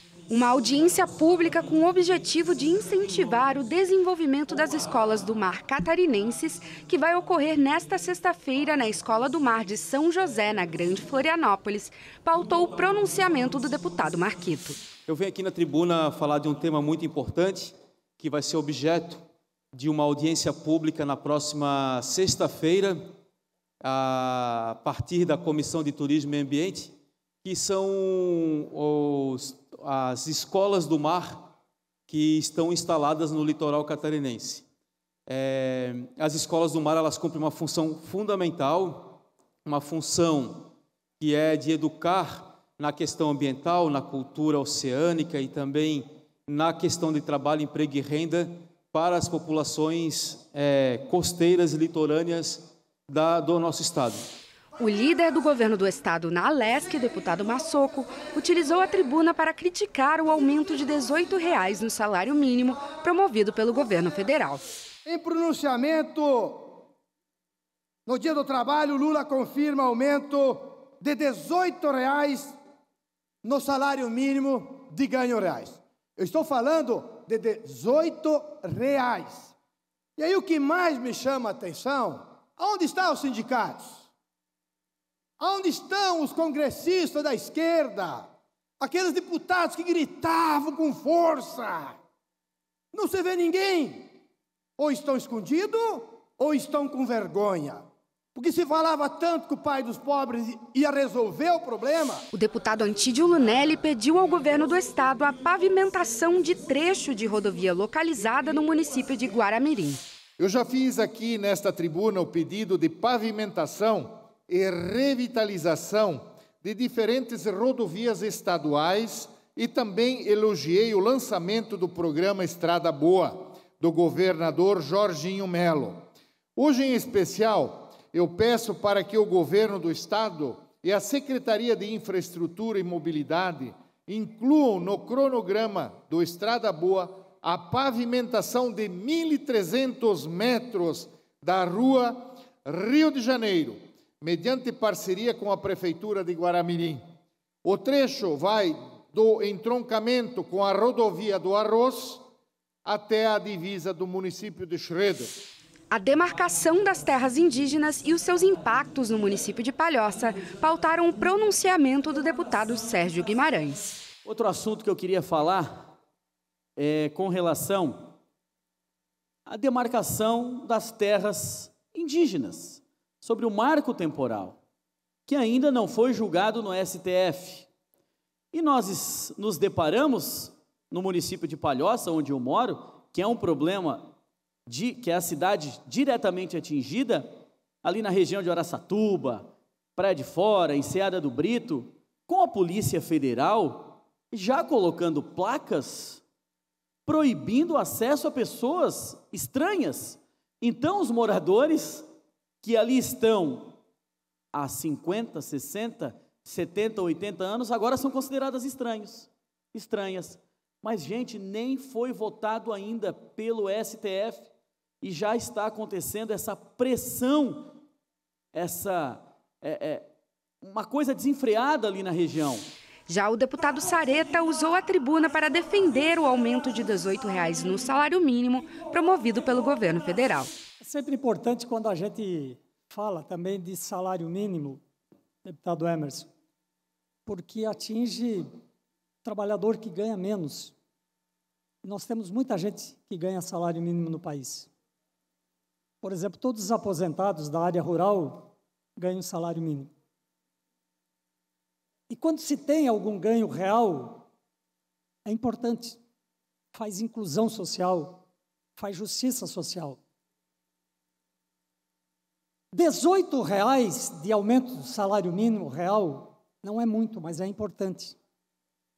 Uma audiência pública com o objetivo de incentivar o desenvolvimento das escolas do mar catarinenses, que vai ocorrer nesta sexta-feira na Escola do Mar de São José, na Grande Florianópolis, pautou o pronunciamento do deputado Marquito. Eu venho aqui na tribuna falar de um tema muito importante, que vai ser objeto de uma audiência pública na próxima sexta-feira, a partir da Comissão de Turismo e Ambiente, que são os, as escolas do mar que estão instaladas no litoral catarinense. É, as escolas do mar elas cumprem uma função fundamental, uma função que é de educar na questão ambiental, na cultura oceânica e também na questão de trabalho, emprego e renda para as populações é, costeiras e litorâneas da, do nosso estado. O líder do governo do estado na Alesc, deputado Massoco, utilizou a tribuna para criticar o aumento de 18 reais no salário mínimo promovido pelo governo federal. Em pronunciamento, no Dia do Trabalho, Lula confirma aumento de 18 reais no salário mínimo de ganho reais. Eu estou falando de 18 reais. E aí o que mais me chama a atenção, onde estão os sindicatos? Onde estão os congressistas da esquerda? Aqueles deputados que gritavam com força. Não se vê ninguém. Ou estão escondidos, ou estão com vergonha. Porque se falava tanto que o pai dos pobres ia resolver o problema. O deputado Antídio Lunelli pediu ao governo do estado a pavimentação de trecho de rodovia localizada no município de Guaramirim. Eu já fiz aqui nesta tribuna o pedido de pavimentação e revitalização de diferentes rodovias estaduais e também elogiei o lançamento do programa Estrada Boa, do governador Jorginho Melo. Hoje, em especial, eu peço para que o governo do estado e a Secretaria de Infraestrutura e Mobilidade incluam no cronograma do Estrada Boa a pavimentação de 1.300 metros da rua Rio de Janeiro, mediante parceria com a Prefeitura de Guaramirim. O trecho vai do entroncamento com a rodovia do Arroz até a divisa do município de Schroeder. A demarcação das terras indígenas e os seus impactos no município de Palhoça pautaram o pronunciamento do deputado Sérgio Guimarães. Outro assunto que eu queria falar é com relação à demarcação das terras indígenas sobre o marco temporal, que ainda não foi julgado no STF. E nós nos deparamos no município de Palhoça, onde eu moro, que é um problema de que é a cidade diretamente atingida, ali na região de Araçatuba, Praia de Fora, Enseada do Brito, com a Polícia Federal já colocando placas proibindo o acesso a pessoas estranhas. Então os moradores que ali estão há 50, 60, 70, 80 anos, agora são consideradas estranhos, estranhas. Mas, gente, nem foi votado ainda pelo STF e já está acontecendo essa pressão, essa é, é, uma coisa desenfreada ali na região. Já o deputado Sareta usou a tribuna para defender o aumento de 18 reais no salário mínimo promovido pelo governo federal. Sempre importante quando a gente fala também de salário mínimo, deputado Emerson, porque atinge o trabalhador que ganha menos. Nós temos muita gente que ganha salário mínimo no país. Por exemplo, todos os aposentados da área rural ganham salário mínimo. E quando se tem algum ganho real, é importante. Faz inclusão social, faz justiça social. 18 reais de aumento do salário mínimo real não é muito, mas é importante.